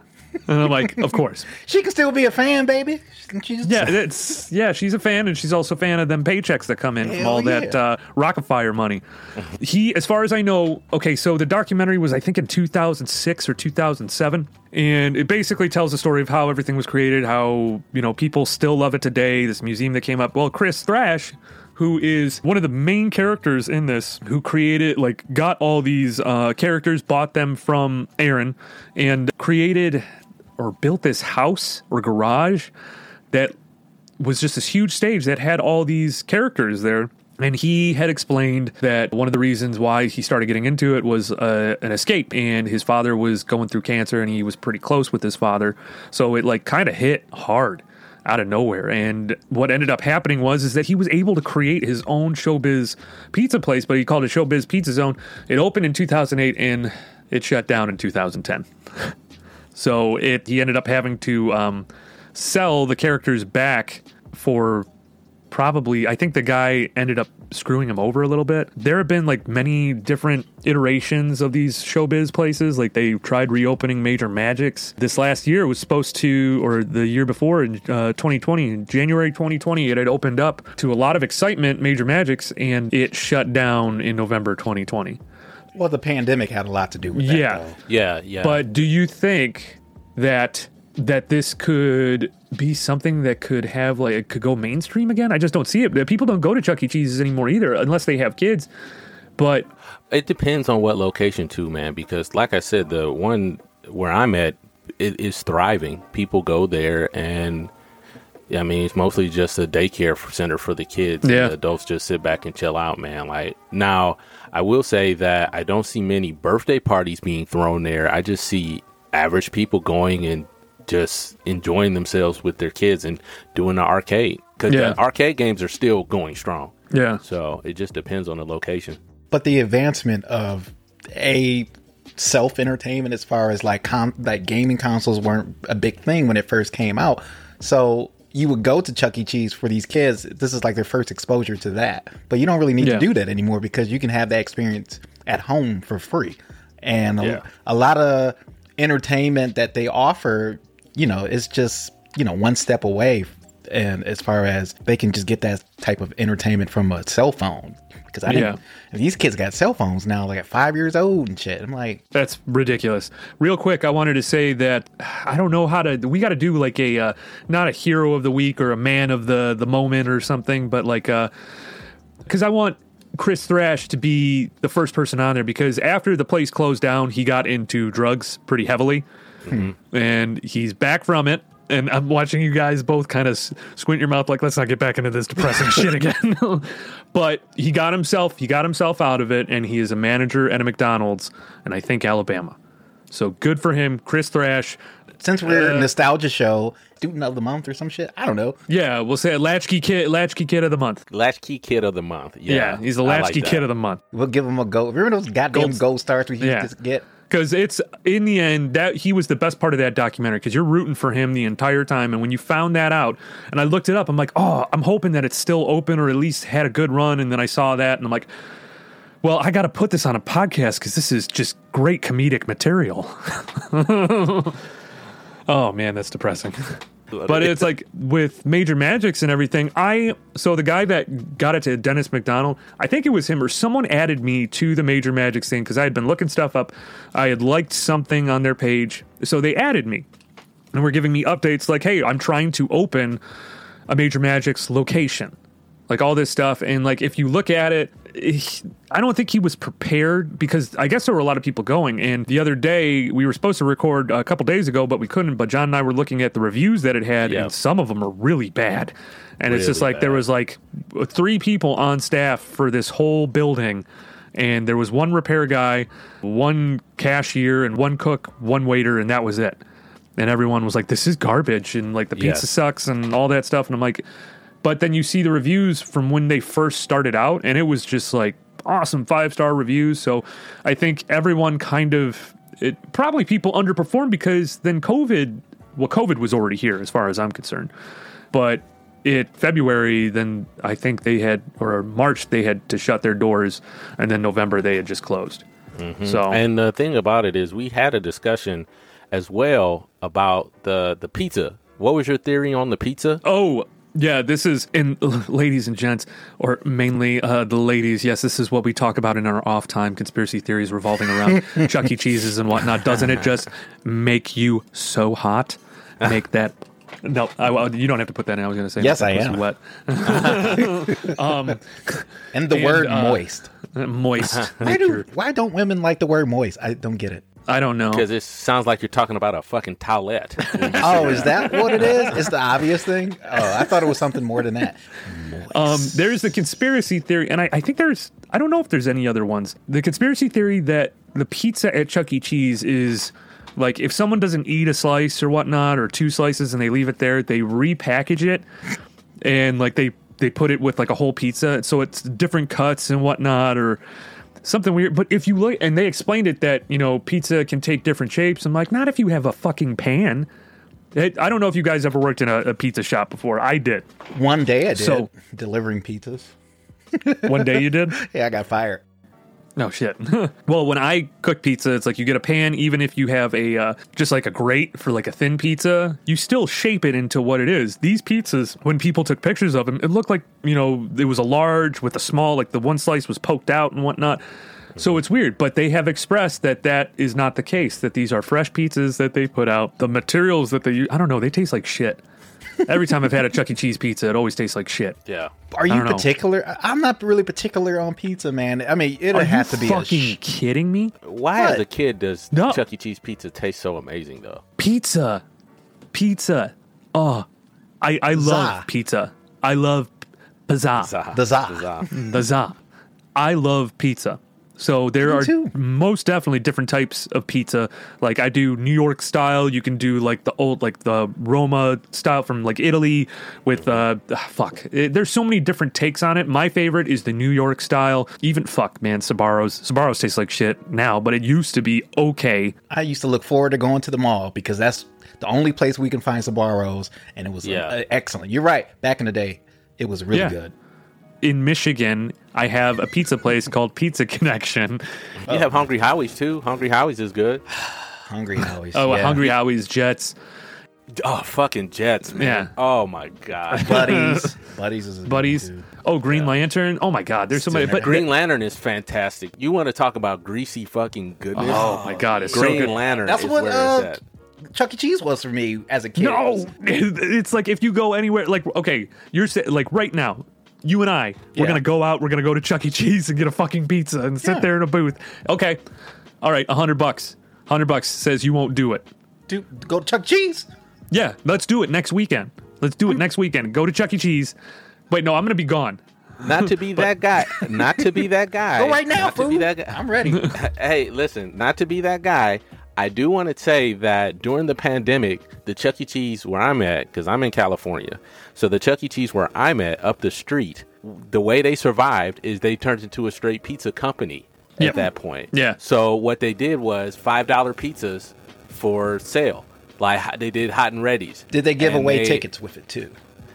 and I'm like, of course. She can still be a fan, baby. She just, Yeah, it's yeah, she's a fan, and she's also a fan of them paychecks that come in from Hell all that yeah. uh, Rockefeller money. he, as far as I know, okay, so the documentary was I think in 2006 or 2007, and it basically tells the story of how everything was created, how you know people still love it today. This museum that came up. Well, Chris Thrash. Who is one of the main characters in this? Who created, like, got all these uh, characters, bought them from Aaron, and created or built this house or garage that was just this huge stage that had all these characters there. And he had explained that one of the reasons why he started getting into it was uh, an escape, and his father was going through cancer, and he was pretty close with his father, so it like kind of hit hard out of nowhere. And what ended up happening was is that he was able to create his own showbiz pizza place, but he called it Showbiz Pizza Zone. It opened in 2008, and it shut down in 2010. So it he ended up having to um, sell the characters back for probably I think the guy ended up screwing him over a little bit. There have been like many different iterations of these showbiz places. Like they tried reopening Major Magics. This last year was supposed to, or the year before in uh, 2020, in January 2020, it had opened up to a lot of excitement, Major Magics, and it shut down in November 2020. Well, the pandemic had a lot to do with that. Yeah. though. Yeah, yeah. But do you think that that this could be something that could have like it could go mainstream again? I just don't see it. People don't go to Chuck E. Cheese's anymore either, unless they have kids. But It depends on what location too, man. Because like I said, the one where I'm at it is thriving. People go there, and I mean, it's mostly just a daycare center for the kids. Yeah. and the adults just sit back and chill out, man. Like now, I will say that I don't see many birthday parties being thrown there. I just see average people going and just enjoying themselves with their kids and doing the arcade because Yeah. the arcade games are still going strong. yeah, So it just depends on the location. But the advancement of a self entertainment as far as like con- like gaming consoles weren't a big thing when it first came out. So you would go to Chuck E. Cheese for these kids. This is like their first exposure to that. But you don't really need Yeah. to do that anymore because you can have that experience at home for free. And a, Yeah. a lot of entertainment that they offer, you know, is just, you know, one step away. And as far as they can just get that type of entertainment from a cell phone. Because I didn't, Yeah. and these kids got cell phones now, like at five years old and shit. I'm like, that's ridiculous. Real quick, I wanted to say that I don't know how to. We got to do like a uh, not a hero of the week or a man of the the moment or something, but like uh because I want Chris Thrash to be the first person on there because after the place closed down, he got into drugs pretty heavily, and he's back from it. And I'm watching you guys both kind of squint your mouth like, let's not get back into this depressing shit again. but he got himself, he got himself out of it, and he is a manager at a McDonald's, and I think Alabama. So good for him, Chris Thrash. since we're Uh, a nostalgia show, student of the month or some shit, I don't know. Yeah, we'll say latchkey kid, latchkey kid of the month. Latchkey Kid of the Month. Yeah, Yeah, he's the I like latchkey kid of the month. We'll give him a go. Remember those goddamn Gold- gold, stars we used Yeah. to get? Because it's in the end that he was the best part of that documentary because you're rooting for him the entire time and when you found that out and i looked it up i'm like oh i'm hoping that it's still open or at least had a good run and then i saw that and i'm like well i gotta put this on a podcast because this is just great comedic material. Oh man that's depressing but it's like with major magics and everything i so the guy that got it to dennis mcdonald i think it was him or someone added me to the major magics thing because i had been looking stuff up. I had liked something on their page. So they added me and were giving me updates like hey i'm trying to open a major magics location. Like all this stuff. And like if you look at it he- i don't think he was prepared because i guess there were a lot of people going. And the other day we were supposed to record a couple days ago but we couldn't. But john and i were looking at the reviews that it had Yeah. and some of them are really bad. And it's just Really like there was like three people on staff for this whole building. And there was one repair guy one cashier and one cook one waiter and that was it. And everyone was like this is garbage and like the pizza Yes. sucks and all that stuff. And i'm like but then you see the reviews from when they first started out and it was just like awesome five star reviews so i think everyone kind of it probably people underperformed because then covid well, COVID was already here as far as I'm concerned, but it February then I think they had or March they had to shut their doors, and then November they had just closed. Mm-hmm. So And the thing about it is, we had a discussion as well about the the pizza. What was your theory on the pizza? Oh, yeah, this is in ladies and gents, or mainly uh, the ladies. Yes, this is what we talk about in our off time conspiracy theories revolving around Chuck E. Cheese's and whatnot. Doesn't it just make you so hot? Make that. No, I, you don't have to put that in. I was going to say, Yes, I am. Wet. And the And, word uh, moist. Moist. Why do why don't women like the word moist? I don't get it. I don't know. Because it sounds like you're talking about a fucking towelette. Oh, is that what it is? It's the obvious thing. Oh, I thought it was something more than that. Um, there's the conspiracy theory, and I, I think there's, I don't know if there's any other ones. The conspiracy theory that the pizza at Chuck E. Cheese is like if someone doesn't eat a slice or whatnot, or two slices, and they leave it there, they repackage it, and like they they put it with like a whole pizza, so it's different cuts and whatnot, or something weird. But if you look, and they explained it that you know pizza can take different shapes. I'm like, not if you have a fucking pan. It, I don't know if you guys ever worked in a, a pizza shop before. I did. One day I did So- delivering pizzas. One day you did. Yeah, I got fired. No shit. well, when I cook pizza, it's like you get a pan, even if you have a uh, just like a grate for like a thin pizza, you still shape it into what it is. These pizzas, when people took pictures of them, it looked like you know it was a large with a small, like the one slice was poked out and whatnot. So it's weird, but they have expressed that that is not the case. That these are fresh pizzas that they put out. The materials that they use, I don't know, they taste like shit. Every time I've had a Chuck E. Cheese pizza, it always tastes like shit. yeah. Are you don't know. particular? I- I'm not really particular on pizza, man. I mean, it Are has to be a fucking sh- kidding me? Why, What? as a kid, does No. Chuck E. Cheese pizza taste so amazing, though? pizza pizza oh i i love pizza i love pizza Zah. The za. The za i love pizza so there Me are too. most definitely different types of pizza like i do new york style you can do like the old like the roma style from like italy with uh ah, fuck It- there's so many different takes on it my favorite is the new york style even fuck man Sbarro's Sbarro's tastes like shit now but it used to be okay I used to look forward to going to the mall because that's the only place we can find Sbarro's, and it was Yeah. uh, excellent. You're right. Back in the day, it was really Yeah. good. in Michigan, I have a pizza place called Pizza Connection. You have Hungry Howie's, too. Hungry Howie's is good. Hungry Howie's. Oh, yeah. Hungry Howie's Jets. Oh, fucking Jets, man. Yeah. Oh, my God. buddies. buddies is a Buddies. one. Oh, Green Lantern. Oh my God, there's so many. But Green Lantern is fantastic. You want to talk about greasy fucking goodness? oh my God, it's so Green good. Lantern That's is what where uh, it's at. Chuck E. Cheese was for me as a kid. No, it's like if you go anywhere, like okay, you're sa- like right now, you and I, we're Yeah. gonna go out, we're gonna go to Chuck E. Cheese and get a fucking pizza and sit Yeah. there in a booth. Okay, all right, a hundred bucks. Hundred bucks says you won't do it. Do go to Chuck E. Cheese. Yeah, let's do it next weekend. Let's do it next weekend. Go to Chuck E. Cheese. Wait, no, I'm gonna be gone. Not to be that guy. Not to be that guy. Go right now, Not to be fool. that guy. I'm ready. hey, listen, not to be that guy. I do want to say that during the pandemic, the Chuck E. Cheese where I'm at, because I'm in California, so the Chuck E. Cheese where I'm at up the street, the way they survived is they turned into a straight pizza company Yeah. at that point. Yeah. So what they did was five dollar pizzas for sale. Like they did hot and ready's. Did they give And away they- tickets with it too?